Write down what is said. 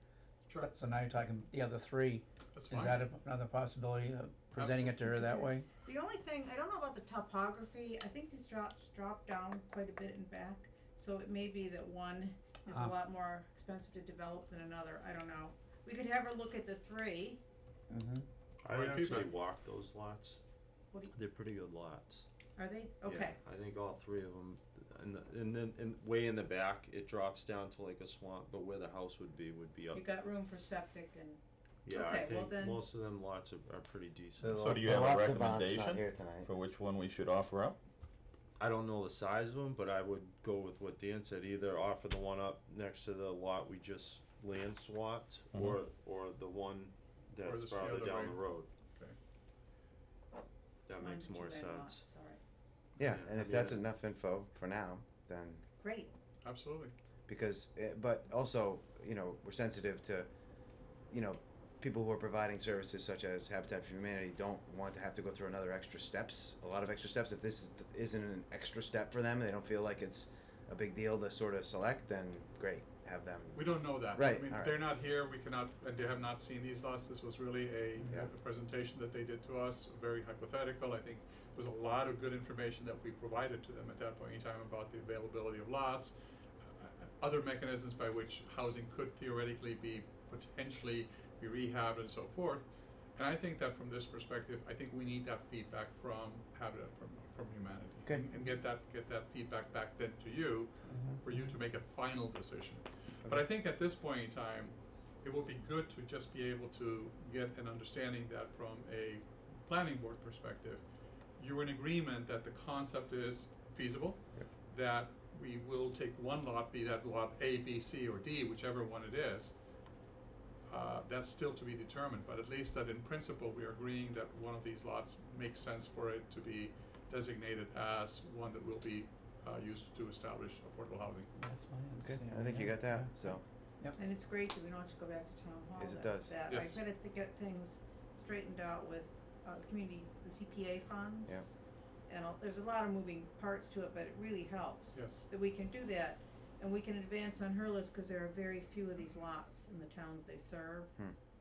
Sure, so now you're talking the other three, that's is fine. that a- another possibility of presenting it to her that way? The only thing, I don't know about the topography, I think these drops drop down quite a bit and back, so it may be that one is a Ah. lot more expensive to develop than another, I don't know. We could have her look at the three, Mm-hmm. Or I in actually feedback. walked those lots. What do you- They're pretty good lots. are they? Yeah, Okay, I think all three of them, and the, and then, and way in the back, it drops down to like a swamp, but where the house would be, would be up. you got room for septic and, Yeah, I okay, well think then- most of them lots are, are pretty decent. So do you have a recommendation for which one we should offer up? I don't know the size of them, but I would go with what Dan said, either offer the one up next to the lot we just land swapped, Mhm. or, or the one that's just the farther other down way. the road. Okay. That mine's makes too more big a lot, sense. sorry. Yeah, Yeah, and I if mean, that's it- enough info for now, then Great, Absolutely, because it, but also you know we're sensitive to you know people who are providing services such as Habitat for Humanity don't want to have to go through another extra steps, a lot of extra steps. If this is, isn't an extra step for them, they don't feel like it's a big deal to sort of select. Then great, have them. we don't know that. I Right, mean, all right. they're not here, we cannot, and they have not seen these lots, this was really a, Yeah. a presentation that they did to us, very hypothetical, I think there was a lot of good information that we provided to them at that point in time about the availability of lots, uh, other mechanisms by which housing could theoretically be potentially be rehabbed and so forth. And I think that from this perspective, I think we need that feedback from Habitat from from humanity. Okay. And- And get that get that feedback back then to you Mm-hmm. for you to make a final decision. But I think at this point in time, it will be good to just be able to get an understanding that from a planning board perspective, you're in agreement that the concept is feasible, that we will take one lot, be that lot A, B, C, or D, whichever one it is. Uh, that's still to be determined, but at least that in principle, we are agreeing that one of these lots makes sense for it to be designated as one that will be uh, used to establish affordable housing. That's my Okay, understanding. I think you yeah, got that. yeah. So and it's great that we don't have to go back to town hall. Yes, it that- does. That, I Yes. gotta th- get things straightened out with, uh, the community, the CPA funds. Yeah. And all- there's a lot of moving parts to it, but it really helps. Yes. that we can do that, and we can advance on her list, cause there are very few of these lots in the towns they serve. Hmm.